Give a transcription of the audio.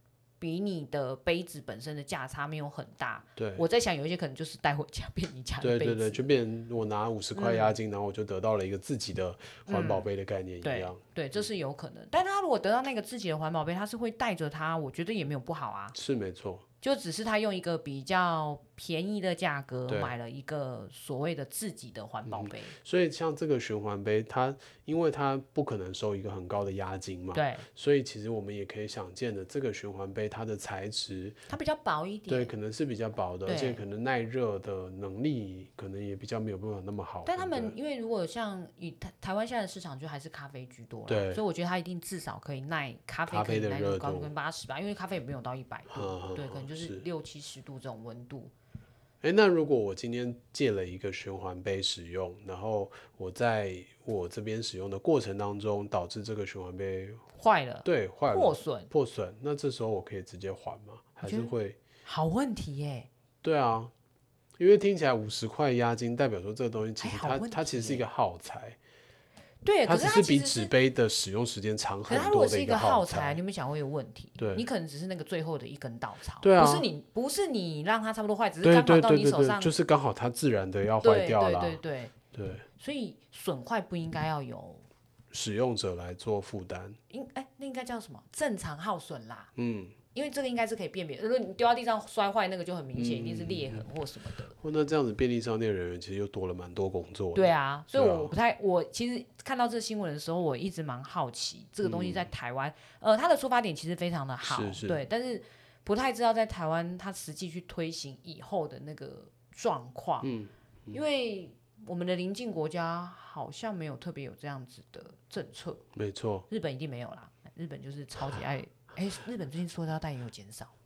比你的杯子本身的价差没有很大，对我在想有一些可能就是带回家变你家的对杯对子。对，就变成我拿五十块嗯押金，然后我就得到了一个自己的环保杯的概念一对样，对这是有可能。但他如果得到那个自己的环保杯，他是会带着它，我觉得也没有不好啊。是没错，就只是他用一个比较便宜的价格对嗯买了一个所谓的自己的环保杯，所以像这个循环杯，它因为它不可能收一个很高的押金嘛，对，所以其实我们也可以想见的，这个循环杯它的材质它比较薄一对点，可能是比较薄的，而且对可能耐热的能力可能也比较没有办法那么好。但他哦对不们因为如果像以台台湾现在的市场，就还是咖啡居多啦，对所以我觉得它一定至少可以耐咖啡咖可啡以的耐热度高度跟八十吧，因为咖啡也没有到一百对嗯度，对，嗯可能就嗯是是六七十度这种温度，哎，那如果我今天借了一个循环杯使用，然后我在我这边使用的过程当中，导致这个循环杯坏了对坏了破损，破损，那这时候我可以直接还吗？还觉是得会？好问题耶，对啊，因为听起来五十块押金，代表说这个东西其哎实好它问它其题实是一耶个耗材，对，它可是只它比其实纸是。杯的使用时间长可很是它如多果的是一个个耗材。材，你有没有想过有问题？对你可能只是那个最后的一根稻草，对啊不是你，不是你让它差不多坏，只是对刚好对到对你对手对，上，就是刚好它自然的要坏对掉对啦。对对，对，所以损坏不应该要有，使用者来做负担。应哎，那应该叫什么？正常耗损啦，嗯，因为这个应该是可以辨别。如果你丢到地上摔坏，那个就很明嗯显，一定是裂痕或什么的。哦那这样子便利商店人员其实又多了蛮多工作的。对啊，所以对啊我不太，我其实看到这个新闻的时候，我一直蛮好奇这个东西在台湾，呃，它的出发点其实非常的好，嗯是是对，但是不太知道在台湾它实际去推行以后的那个状况，嗯因为我们的邻近国家好像没有特别有这样子的政策，没错。日本一定没有啦，日本就是超级爱，哎，日本最近塑料袋也有减少，